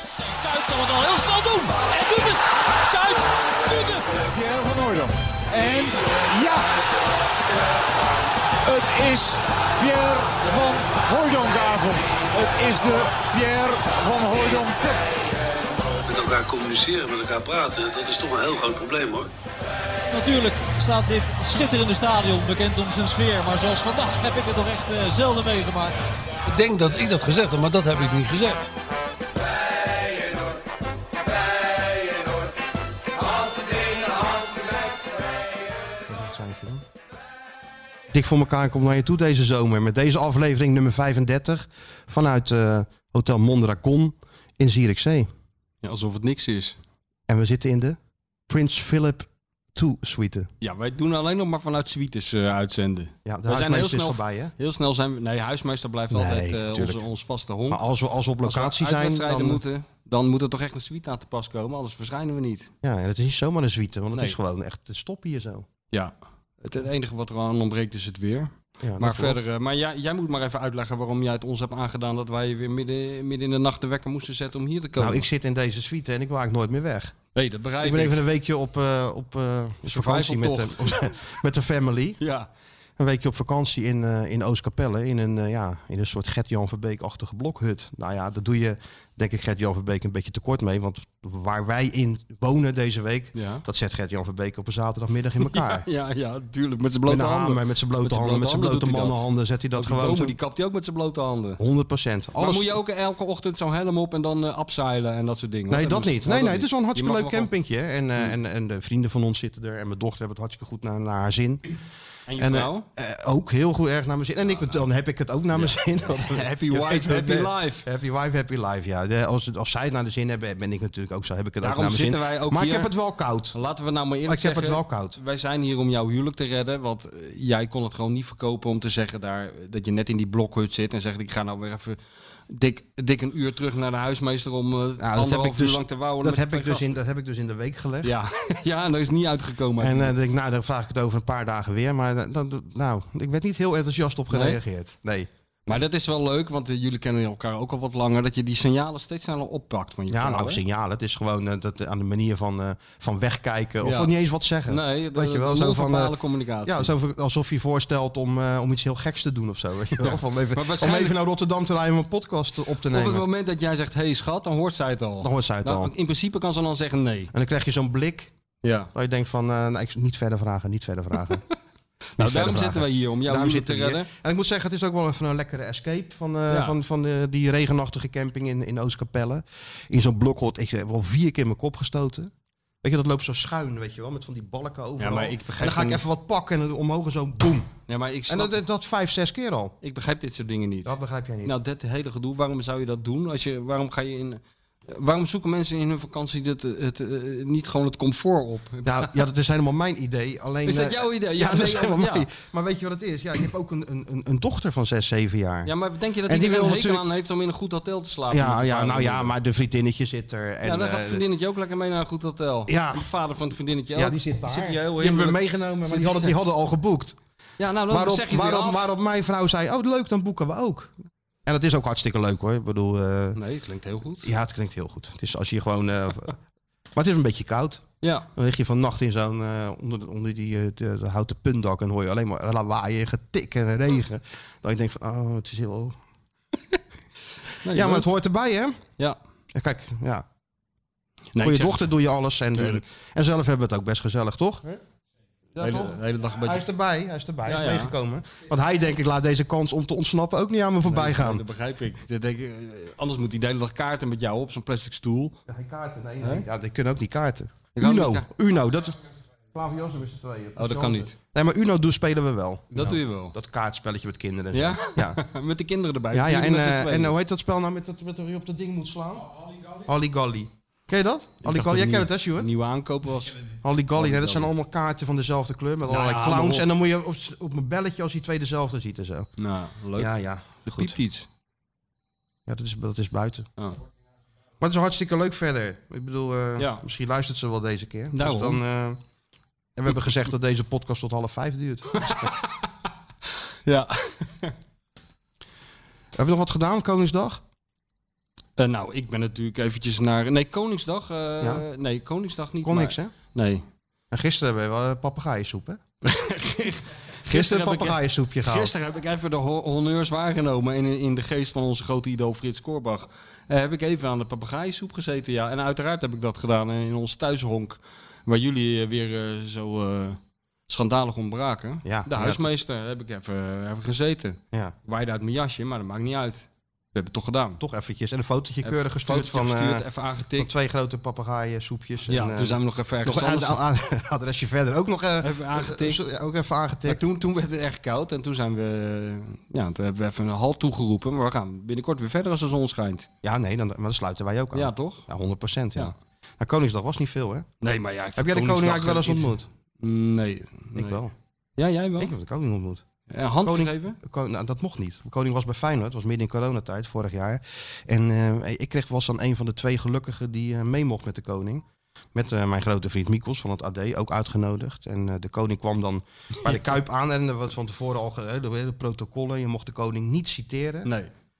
Kuit kan het al heel snel doen. En doet het. Kuit doet het. Pierre van Hooydonk. En ja! Het is Pierre van Hooijdonkavond. Het is de Pierre van Hooijdonk Cup. Met elkaar communiceren, met elkaar praten, dat is toch een heel groot probleem hoor. Natuurlijk staat dit schitterende stadion bekend om zijn sfeer. Maar zoals vandaag heb ik het toch echt eh, zelden meegemaakt. Ik denk dat ik dat gezegd heb, maar dat heb ik niet gezegd. Wat zijn je dan? Dik voor elkaar komt naar je toe deze zomer met deze aflevering nummer 35 vanuit eh, Hotel Mondragon in Zierikzee. Ja, alsof het niks is. En we zitten in de Prins Philip 2 suite. Ja, wij doen alleen nog maar vanuit suites eh, uitzenden. Ja, de We zijn heel huismeester is snel voorbij hè. Heel snel zijn we... Nee, huismeester blijft Nee, altijd eh, tuurlijk. onze, ons vaste hond. Maar als we, als we op locatie zijn, dan, dan... moeten, dan moet er toch echt een suite aan te pas komen. Anders verschijnen we niet. ja, en het is niet zomaar een suite, want het Nee. is gewoon echt te stoppen hier zo. Ja. Het, het enige wat er aan ontbreekt is het weer. Ja, dat Maar klopt. verder... eh, maar jij, jij moet maar even uitleggen waarom jij het ons hebt aangedaan... dat wij je weer midden, midden in de nacht de wekker moesten zetten om hier te komen. Nou, ik zit in deze suite en ik wil eigenlijk nooit meer weg. Nee, dat begrijp Ik ben even een weekje op, eh, op eh, vakantie met de, met de family. Ja. Een weekje op vakantie in, eh, in Oostkapelle in een, eh, ja, in een soort Gert-Jan Verbeek-achtige blokhut. Nou ja, daar doe je denk ik Gert-Jan Verbeek een beetje tekort mee. Want waar wij in wonen deze week, Ja. dat zet Gert-Jan Verbeek op een zaterdagmiddag in elkaar. Ja, ja, tuurlijk. Met zijn met blote een hamer, handen. met zijn blote Met zijn handen, met zijn blote blote handen doet hij dat. mannenhanden zet hij dat Ook die gewoon bomen, zo. die kapt hij ook met zijn blote handen. 100 procent. Maar moet je ook elke ochtend zo'n helm op en dan eh abzeilen en dat soort dingen? Nee, hoor. dat moet- niet. oh, Nee, dat nee, het is wel een hartstikke Je leuk mag wel campingje. hè. En, eh, en, en de vrienden van ons zitten er. En mijn dochter hebben het hartstikke goed naar, naar haar zin. gewoon- En je En eh, vrouw? eh, ook heel goed erg naar mijn zin. En ik, dan heb ik het ook naar mijn zin. Want, eh, Happy je wife, weet hoe het is. happy life. Happy wife, happy life, ja. De- als, het- als zij het naar de zin hebben, ben ik natuurlijk ook zo. Heb ik het Daarom ook naar mijn zin. zitten wij ook maar hier. ik heb het wel koud. Laten we nou maar Maar eerlijk ik heb zeggen. het wel koud. Wij zijn hier om jouw huwelijk te redden, want eh, jij kon het gewoon niet verkopen om te zeggen daar, dat je net in die blokhut zit en zegt ik ga nou weer even dik, dik een uur terug naar de huismeester om eh anderhalf ik uur dus- lang te wouwen Dat met heb, twee ik dus in, gasten. dat heb ik dus in de week gelegd. Ja, ja, en dat is niet uitgekomen. En eh, dan denk ik, nou, dan vraag ik het over een paar dagen weer. Maar dan- dan, nou, ik werd niet heel enthousiast op Nee? gereageerd. nee. maar dat is wel leuk, want eh, jullie kennen elkaar ook al wat langer, dat je die signalen steeds sneller oppakt van je Ja, vrouw, nou, hè? signalen. Het is gewoon eh, dat, eh, aan de manier van, eh, van wegkijken. Of Ja. wel niet eens wat zeggen. Nee, dat Weet je wel, zo van... eh, non-verbale communicatie. ja, zo van- alsof je voorstelt om, eh, om iets heel geks te doen of zo. Weet je wel? Of om, even, Maar om waarschijnlijk- even naar Rotterdam te rijden om een podcast te- op te Op nemen. het moment dat jij zegt, hé hey, schat, dan hoort zij het al. Dan hoort zij het Nou, al. En In principe kan ze dan zeggen nee. Nou, dan krijg je zo'n blik Ja. waar je denkt van, eh, nee, ik, niet verder vragen, niet verder vragen. Niet Nou, verder daarom vragen. zitten wij hier, om jouw Daarom huwelijk te zitten we hier. redden. En ik moet zeggen, het is ook wel even een lekkere escape van, eh, Ja. van, van eh, die regenachtige camping in, in Oostkapelle. In zo'n blokhot. Ik heb al vier keer mijn kop gestoten. Weet je, dat loopt zo schuin, weet je wel, met van die balken overal. maar ik en begrijp dan ga ik niet- even wat pakken en dan omhoog en zo, boem. Ja, maar ik, En snap, dat, dat vijf, zes keer al. ik begrijp dit soort dingen niet. Dat begrijp jij niet. Nou, dat hele gedoe, waarom zou je dat doen? Als je, waarom, ga je in, waarom zoeken mensen in hun vakantie het, het, eh, niet gewoon het comfort op? Nou, ja, dat is helemaal mijn idee. Alleen, Is dat eh, jouw idee? Ja, Ja, dat nee, is helemaal ja. mijn. Maar weet je wat het is? Ja, ik heb ook een, een, een- een dochter van 6, 7 jaar. Ja, maar denk je dat En die iedereen een wil hekel natuurlijk- aan heeft om in een goed hotel te slapen? met ja, de ja, vader? nou ja, maar de vriendinnetje zit er. En, ja, dan gaat eh, het vriendinnetje ook lekker mee naar een goed hotel. Ja. De vader van het vriendinnetje ja, ook. die zit daar. Zit hier heel die hebben we heerlijk. meegenomen, maar die hadden, die hadden al geboekt. Ja, nou, dan Waarop, zeg je het weer waarop, af. waarop mijn vrouw zei, oh leuk, dan boeken we ook. En dat is ook hartstikke leuk hoor. Ik bedoel, eh, Nee, klinkt heel goed. ja, het klinkt heel goed. Het is als je gewoon... eh, maar het is een beetje koud. ja. Dan lig je vannacht in zo'n, eh, onder, onder die eh, de, de houten puntdak en hoor je alleen maar lawaai en getik en regen. Dan denk je van, oh, het is heel... Nee, Ja, maar leuk. het hoort erbij, hè? Ja. Ja, Kijk, ja. Nee, voor ik je zeg- dochter doe je alles. En, en, en zelf hebben we het ook best gezellig, toch? de hele, de hele dag een Hij beetje... is erbij, hij is erbij, hij is Ja, ja. meegekomen. Want hij denkt, ik laat deze kans om te ontsnappen ook niet aan me voorbij gaan. Dat begrijp ik. Dat denk ik, eh, Anders moet hij de hele dag kaarten met jou op zo'n plastic stoel. Ja, geen kaarten, nee. nee. Ja, die kunnen ook niet kaarten. Ik hou Uno, niet ka- Uno, dat is... Klaviassen met z'n tweeën. Oh, dat kan niet. Nee, maar Uno doen spelen we wel. Dat Uno. doe je wel. Dat kaartspelletje met kinderen. en Ja? zo. Ja, Met de kinderen erbij. ja, ja Jullie en, met z'n eh, tweeën. en hoe heet dat spel nou met dat, met dat je op dat ding moet slaan? Halligalli. Ken je dat? Ik dacht Halligalli, jij dat kent een het hè, Stuart? nieuwe aankoop was. Halligalli, hè, dat zijn allemaal kaarten van dezelfde kleur met Nou allerlei ja, maar clowns. op. En dan moet je op, op een belletje als die twee dezelfde ziet en zo. Nou, leuk. Ja, ja. er Goed. piept iets. Ja, dat is, dat is buiten. Oh. Maar het is hartstikke leuk verder. Ik bedoel, eh, Ja. misschien luistert ze wel deze keer. Dus Daarom. dan, eh, en we hebben gezegd dat deze podcast tot half vijf duurt. Ja. Hebben we nog wat gedaan, Koningsdag? Eh, nou, ik ben natuurlijk eventjes naar... Nee, Koningsdag. eh, Ja. Nee, Koningsdag niet. Kon maar- niks, hè? Nee. En gisteren hebben we wel eh, papegaaiensoep, hè? Gisteren een heb ik- papegaaiensoepje gehaald. Gisteren heb ik even de ho- honneurs waargenomen en in, in de geest van onze grote idool Frits Korbach eh, heb ik even aan de papegaaiensoep gezeten. Ja, en uiteraard heb ik dat gedaan in ons thuishonk, waar jullie eh, weer eh, zo eh, schandalig ontbraken. Ja, de huismeester heb ik even, eh, even gezeten. Ja, Ik waaide uit mijn jasje, maar dat maakt niet uit. We hebben het toch gedaan. toch eventjes. En een fotootje Heb keurig een gestuurd fotootje van, eh, gestuurd, even van aangetikt. twee grote papegaaiensoepjes. Ja, en, eh, toen zijn we nog even ergens nog een anders. aan- aan- adresje verder ook nog... eh, Even aangetikt. eh, Ook even Maar aangetikt. toen, toen werd het echt koud en toen zijn we, ja, toen hebben we even een halt toegeroepen. Maar we gaan binnenkort weer verder als de zon schijnt. Ja, nee, dan, maar dan sluiten wij ook aan. Ja, Ja, toch? 100 procent, ja. Ja. Nou, Koningsdag was niet veel, hè? Nee, maar ja. ik Heb vind jij de koning eigenlijk wel eens Koningsdag, eh, ontmoet? iets- Nee, nee. Ik wel. Ja, jij wel. Ik heb de koning ontmoet. Eh, hand Koning- gegeven? De koning- nou, dat mocht niet. De koning was bij Feyenoord. Het was midden in coronatijd, vorig jaar. En eh, ik kreeg, was dan een van de twee gelukkigen die eh, mee mocht met de koning. Met eh, mijn grote vriend Mikkels van het AD, ook uitgenodigd. En eh, de koning kwam dan bij de Kuip aan. En er was van tevoren al ge- eh, de hele protocollen. Je mocht de koning niet citeren. Nee.